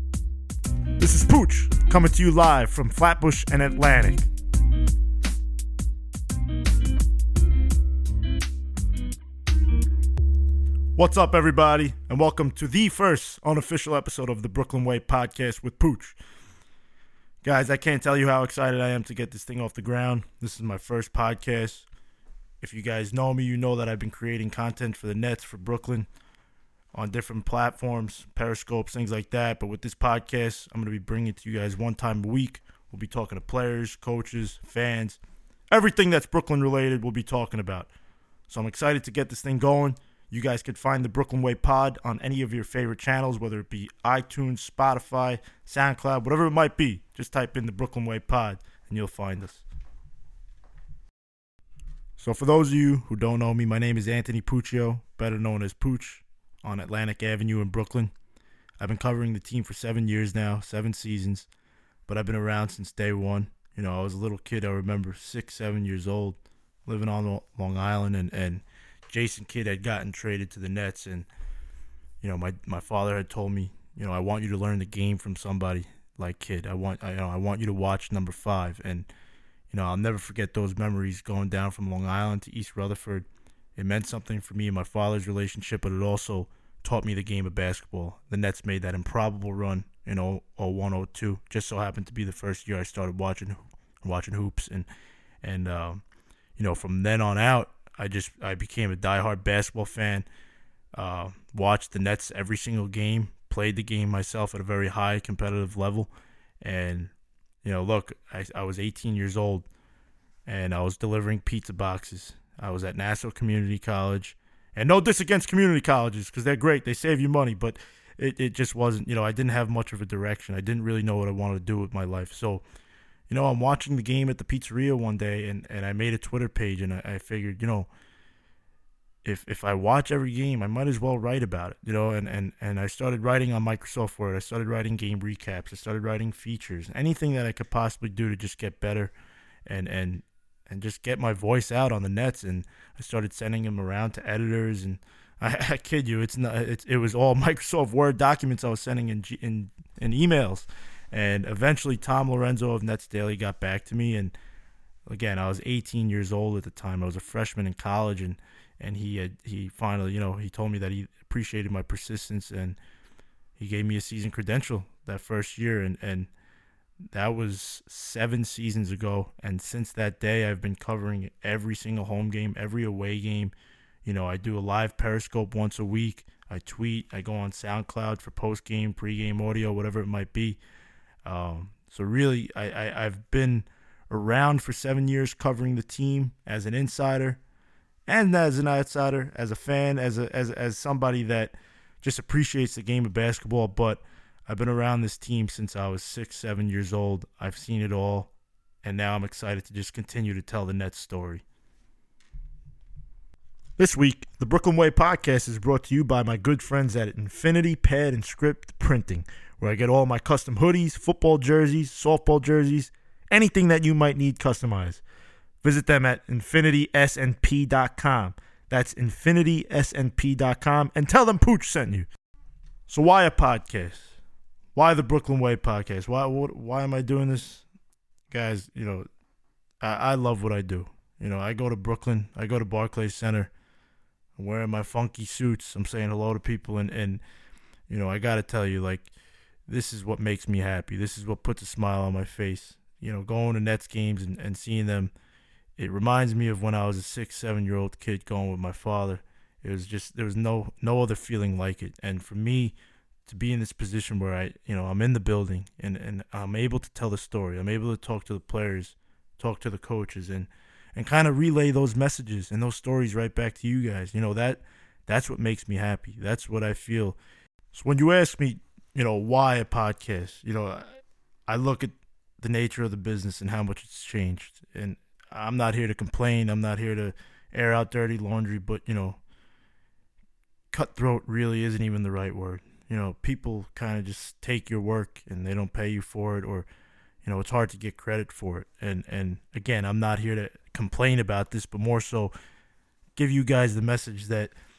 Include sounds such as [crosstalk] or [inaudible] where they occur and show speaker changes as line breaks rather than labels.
This is Pooch coming to you live from Flatbush and Atlantic. What's up, everybody, and welcome to the first unofficial episode of the Brooklyn Way podcast with Pooch. Guys, I can't tell you how excited I am to get this thing off the ground. This is my first podcast. If you guys know me, you know that I've been creating content for the Nets for Brooklyn on different platforms, periscopes, things like that. But with this podcast, I'm going to be bringing it to you guys one time a week. We'll be talking to players, coaches, fans, everything that's Brooklyn related, we'll be talking about. So I'm excited to get this thing going. You guys could find the Brooklyn Way Pod on any of your favorite channels, whether it be iTunes, Spotify, SoundCloud, whatever it might be. Just type in the Brooklyn Way Pod and you'll find us. So, for those of you who don't know me, my name is Anthony Puccio, better known as Pooch, on Atlantic Avenue in Brooklyn. I've been covering the team for seven years now, seven seasons, but I've been around since day one. You know, I was a little kid, I remember six, seven years old, living on Long Island, and, and Jason Kidd had gotten traded to the Nets, and, you know, my, my father had told me, you know, I want you to learn the game from somebody like Kidd. I want, I, you know, I want you to watch number five. And, you know, I'll never forget those memories going down from Long Island to East Rutherford. It meant something for me and my father's relationship, but it also taught me the game of basketball. The Nets made that improbable run in 01, 02. Just so happened to be the first year I started watching watching hoops, and and um, you know from then on out, I just I became a diehard basketball fan. Uh, watched the Nets every single game, played the game myself at a very high competitive level, and you know, look, I, I was 18 years old and I was delivering pizza boxes. I was at Nassau Community College. And no diss against community colleges because they're great. They save you money, but it, it just wasn't, you know, I didn't have much of a direction. I didn't really know what I wanted to do with my life. So, you know, I'm watching the game at the pizzeria one day and, and I made a Twitter page and I, I figured, you know, if if I watch every game, I might as well write about it, you know. And, and, and I started writing on Microsoft Word. I started writing game recaps. I started writing features. Anything that I could possibly do to just get better, and and and just get my voice out on the nets. And I started sending them around to editors. And [laughs] I, I kid you, it's not. It's, it was all [laughs] Microsoft Word documents I was sending in in in emails. And eventually, Tom Lorenzo of Nets Daily got back to me. And again, I was 18 years old at the time. I was a freshman in college, and and he had he finally you know he told me that he appreciated my persistence and he gave me a season credential that first year. And and that was seven seasons ago. And since that day I've been covering every single home game every away game. You know I do a live periscope once a week. I tweet I go on SoundCloud for post game pre-game audio whatever it might be. Um, so really I, I I've been around for seven years covering the team as an insider and as an outsider, as a fan, as a, as as somebody that just appreciates the game of basketball. But I've been around this team since I was six, seven years old. I've seen it all, and now I'm excited to just continue to tell the Nets story. This week, the Brooklyn Way podcast is brought to you by my good friends at Infinity Pad and Script Printing, where I get all my custom hoodies, football jerseys, softball jerseys, anything that you might need customized. Visit them at infinitysnp.com. That's infinitysnp.com and tell them Pooch sent you. So why a podcast? Why the Brooklyn Way podcast? Why what, why am I doing this? Guys, you know, I, I love what I do. You know, I go to Brooklyn, I go to Barclays Center, I'm wearing my funky suits, I'm saying hello to people and, and you know, I gotta tell you, like, this is what makes me happy. This is what puts a smile on my face. You know, going to Nets games and, and seeing them it reminds me of when I was a six, seven year old kid going with my father. It was just there was no no other feeling like it. And for me to be in this position where I you know I'm in the building and and I'm able to tell the story. I'm able to talk to the players, talk to the coaches, and and kind of relay those messages and those stories right back to you guys. You know that that's what makes me happy. That's what I feel. So when you ask me, you know, why a podcast, you know, I look at the nature of the business and how much it's changed, and I'm not here to complain. I'm not here to air out dirty laundry, but you know, cutthroat really isn't even the right word. You know, people kind of just take your work and they don't pay you for it, or you know, it's hard to get credit for it. And and again, I'm not here to complain about this, but more so give you guys the message that